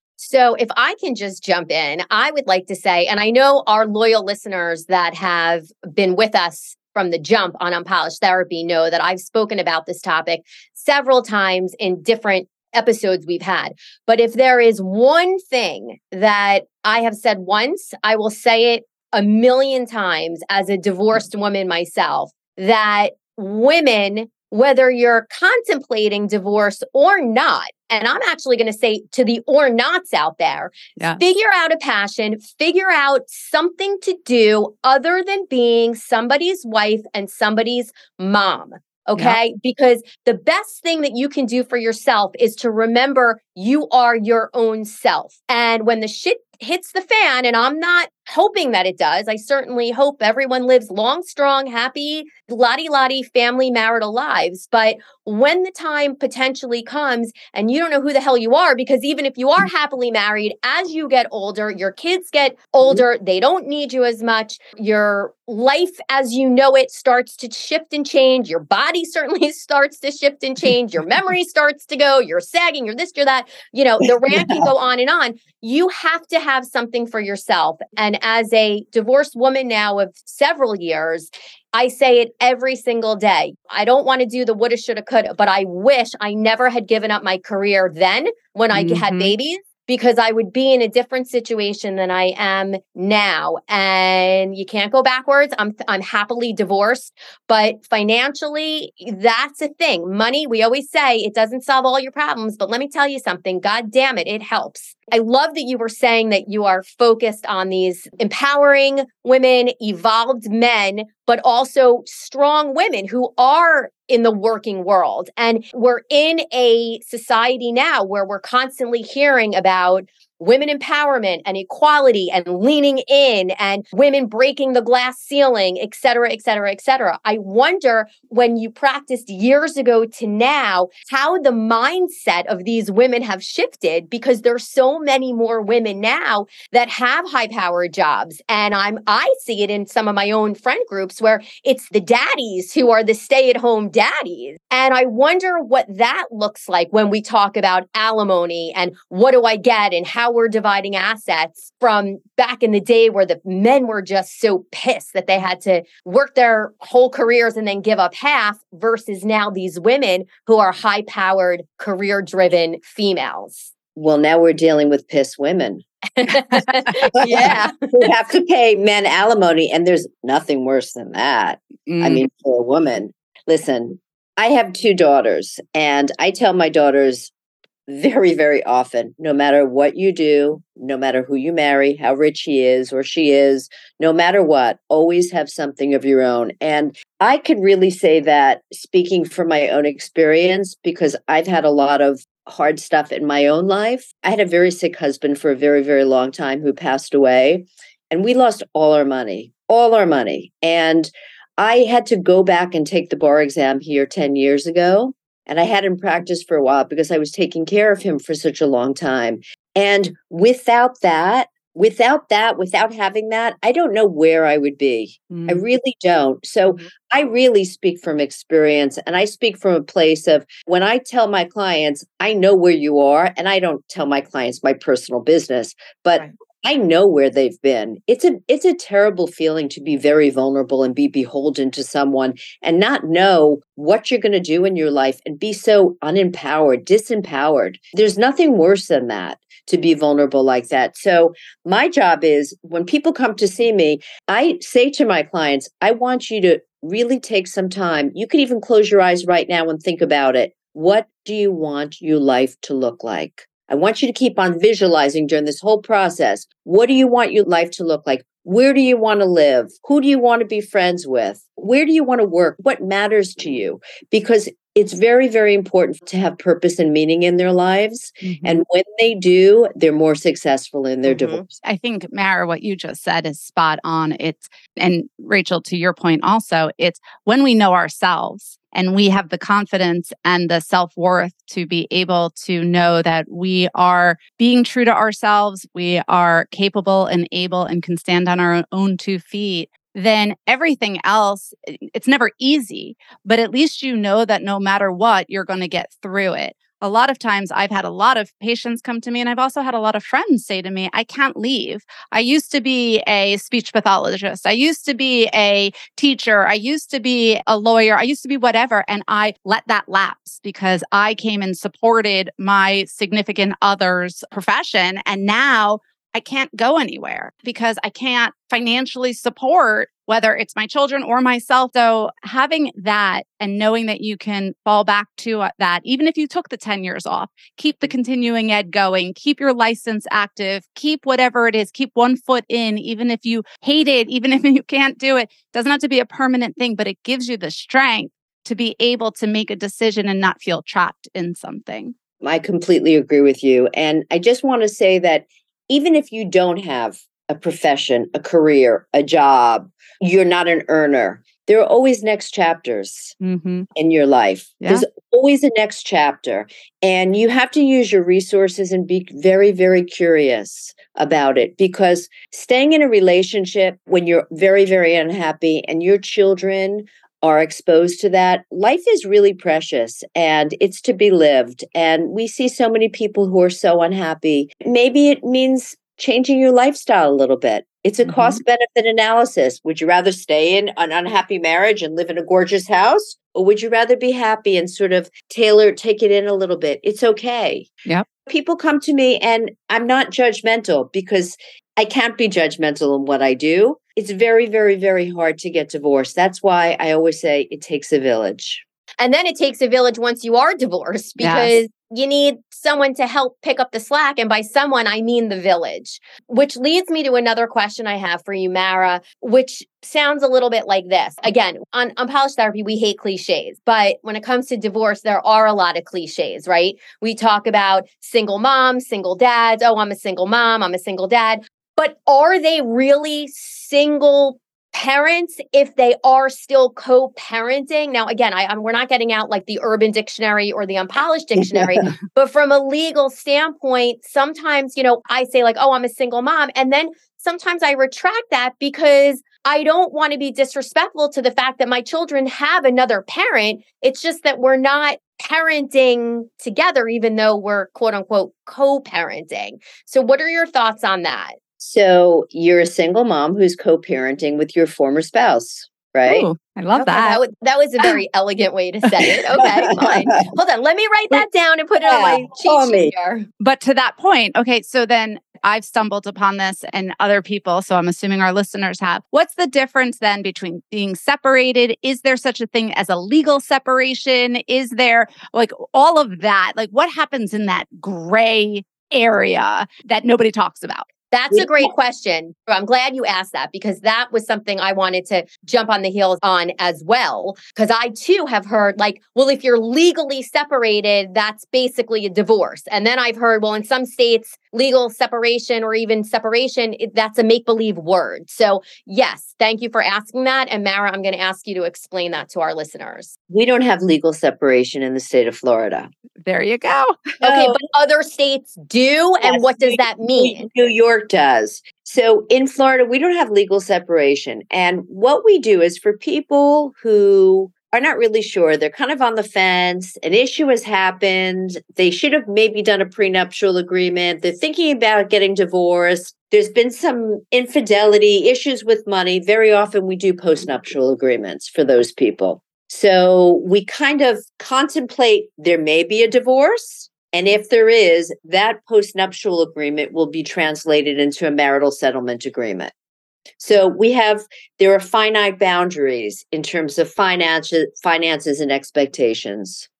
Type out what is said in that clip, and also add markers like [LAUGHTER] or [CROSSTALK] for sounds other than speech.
So, if I can just jump in, I would like to say, and I know our loyal listeners that have been with us from the jump on Unpolished Therapy know that I've spoken about this topic several times in different episodes we've had. But if there is one thing that I have said once, I will say it a million times as a divorced woman myself that women whether you're contemplating divorce or not. And I'm actually going to say to the or nots out there, yeah. figure out a passion, figure out something to do other than being somebody's wife and somebody's mom. Okay. Yeah. Because the best thing that you can do for yourself is to remember you are your own self. And when the shit hits the fan, and I'm not hoping that it does. I certainly hope everyone lives long, strong, happy, lottie lottie family marital lives. But when the time potentially comes and you don't know who the hell you are, because even if you are happily married, as you get older, your kids get mm-hmm. older, they don't need you as much. Your life as you know it starts to shift and change. Your body [LAUGHS] certainly starts to shift and [LAUGHS] change. Your memory starts to go. You're sagging, you're this, you're that. You know, the rant can go [LAUGHS] on and on. You have to have something for yourself. And as a divorced woman now of several years, I say it every single day. I don't want to do the woulda, shoulda, coulda, but I wish I never had given up my career then when I mm-hmm. had babies because I would be in a different situation than I am now. And you can't go backwards. I'm I'm happily divorced, but financially, that's a thing. Money, we always say it doesn't solve all your problems, but let me tell you something. God damn it, it helps. I love that you were saying that you are focused on these empowering women, evolved men, but also strong women who are in the working world. And we're in a society now where we're constantly hearing about women empowerment and equality and leaning in and women breaking the glass ceiling, et cetera, et cetera, et cetera. I wonder when you practiced years ago to now, how the mindset of these women have shifted because there's so many more women now that have high powered jobs. And I'm I see it in some of my own friend groups where it's the daddies who are the stay at home daddies. And I wonder what that looks like when we talk about alimony and what do I get and how how we're dividing assets from back in the day where the men were just so pissed that they had to work their whole careers and then give up half versus now these women who are high powered, career driven females. Well, now we're dealing with pissed women. [LAUGHS] yeah. [LAUGHS] we have to pay men alimony, and there's nothing worse than that. Mm. I mean, for a woman, listen, I have two daughters, and I tell my daughters, very, very often, no matter what you do, no matter who you marry, how rich he is or she is, no matter what, always have something of your own. And I could really say that speaking from my own experience, because I've had a lot of hard stuff in my own life. I had a very sick husband for a very, very long time who passed away, and we lost all our money, all our money. And I had to go back and take the bar exam here 10 years ago. And I had him practice for a while because I was taking care of him for such a long time. And without that, without that, without having that, I don't know where I would be. Mm. I really don't. So mm-hmm. I really speak from experience and I speak from a place of when I tell my clients, I know where you are, and I don't tell my clients my personal business, but right. I know where they've been. It's a it's a terrible feeling to be very vulnerable and be beholden to someone and not know what you're going to do in your life and be so unempowered, disempowered. There's nothing worse than that to be vulnerable like that. So, my job is when people come to see me, I say to my clients, I want you to really take some time. You could even close your eyes right now and think about it. What do you want your life to look like? I want you to keep on visualizing during this whole process. What do you want your life to look like? Where do you want to live? Who do you want to be friends with? Where do you want to work? What matters to you? Because it's very, very important to have purpose and meaning in their lives. Mm-hmm. And when they do, they're more successful in their mm-hmm. divorce. I think, Mara, what you just said is spot on. It's, and Rachel, to your point also, it's when we know ourselves and we have the confidence and the self worth to be able to know that we are being true to ourselves, we are capable and able and can stand on our own two feet then everything else, it's never easy, but at least you know that no matter what, you're going to get through it a lot of times I've had a lot of patients come to me, and I've also had a lot of friends say to me, I can't leave. I used to be a speech pathologist. I used to be a teacher. I used to be a lawyer. I used to be whatever. And I let that lapse because I came and supported my significant other's profession. And now I can't go anywhere because I can't financially support whether it's my children or myself. So having that and knowing that you can fall back to uh, that, even if you took the 10 years off, keep the continuing ed going, keep your license active, keep whatever it is, keep one foot in, even if you hate it, even [LAUGHS] if you can't do it, doesn't have to be a permanent thing, but it gives you the strength to be able to make a decision and not feel trapped in something. I completely agree with you. And I just want to say that even if you don't have a profession, a career, a job, you're not an earner. There are always next chapters Mm-hmm. in your life. Yeah. There's always a next chapter. And you have to use your resources and be very, very curious about it because staying in a relationship when you're very, very unhappy and your children are exposed to that, life is really precious and it's to be lived. And we see so many people who are so unhappy. Maybe it means changing your lifestyle a little bit. It's a Mhm. cost benefit analysis. Would you rather stay in an unhappy marriage and live in a gorgeous house? Or would you rather be happy and sort of tailor, take it in a little bit? It's okay. Yeah. People come to me and I'm not judgmental because I can't be judgmental in what I do. It's very, very, very hard to get divorced. That's why I always say it takes a village. And then it takes a village once you are divorced because Yes. you need someone to help pick up the slack. And by someone, I mean the village, which leads me to another question I have for you, Mara, which sounds a little bit like this. Again, on unpolished therapy, we hate cliches, but when it comes to divorce, there are a lot of cliches, right? We talk about single moms, single dads. Oh, I'm a single mom, I'm a single dad. But are they really single parents if they are still co-parenting? Now again I, I'm, we're not getting out like the urban dictionary or the unpolished dictionary but from a legal standpoint sometimes you know i say like oh i'm a single mom and then sometimes i retract that because i don't want to be disrespectful to the fact that my children have another parent. It's just that we're not parenting together even though we're quote unquote co-parenting. So what are your thoughts on that So you're a single mom who's co parenting with your former spouse, right? Ooh, I love Okay, that. was, that was a [LAUGHS] very elegant way to say it. Okay, fine. [LAUGHS] Hold on. Let me write that down and put it on my Yeah, cheat sheet here. But to that point, okay, so then I've stumbled upon this and other people, so I'm assuming our listeners have. What's the difference then between being separated? Is there such a thing as a legal separation? Is there like all of that? Like what happens in that gray area that nobody talks about? That's a great question. I'm glad you asked that because that was something I wanted to jump on the heels on as well. Because I too have heard, like, well, if you're legally separated, that's basically a divorce. And then I've heard, well, in some states, legal separation or even separation, it, that's a make believe word. So, yes, thank you for asking that. And Mara, I'm going to ask you to explain that to our listeners. We don't have legal separation in the state of Florida. There you go. Okay, So- but other states do. And Yes, what does that mean? New York does. So in Florida, we don't have legal separation. And what we do is for people who are not really sure, they're kind of on the fence, an issue has happened, they should have maybe done a prenuptial agreement, they're thinking about getting divorced. There's been some infidelity, issues with money. Very often we do postnuptial agreements for those people. So we kind of contemplate there may be a divorce. And if there is, that postnuptial agreement will be translated into a marital settlement agreement. So we have there are finite boundaries in terms of finances, finances and expectations.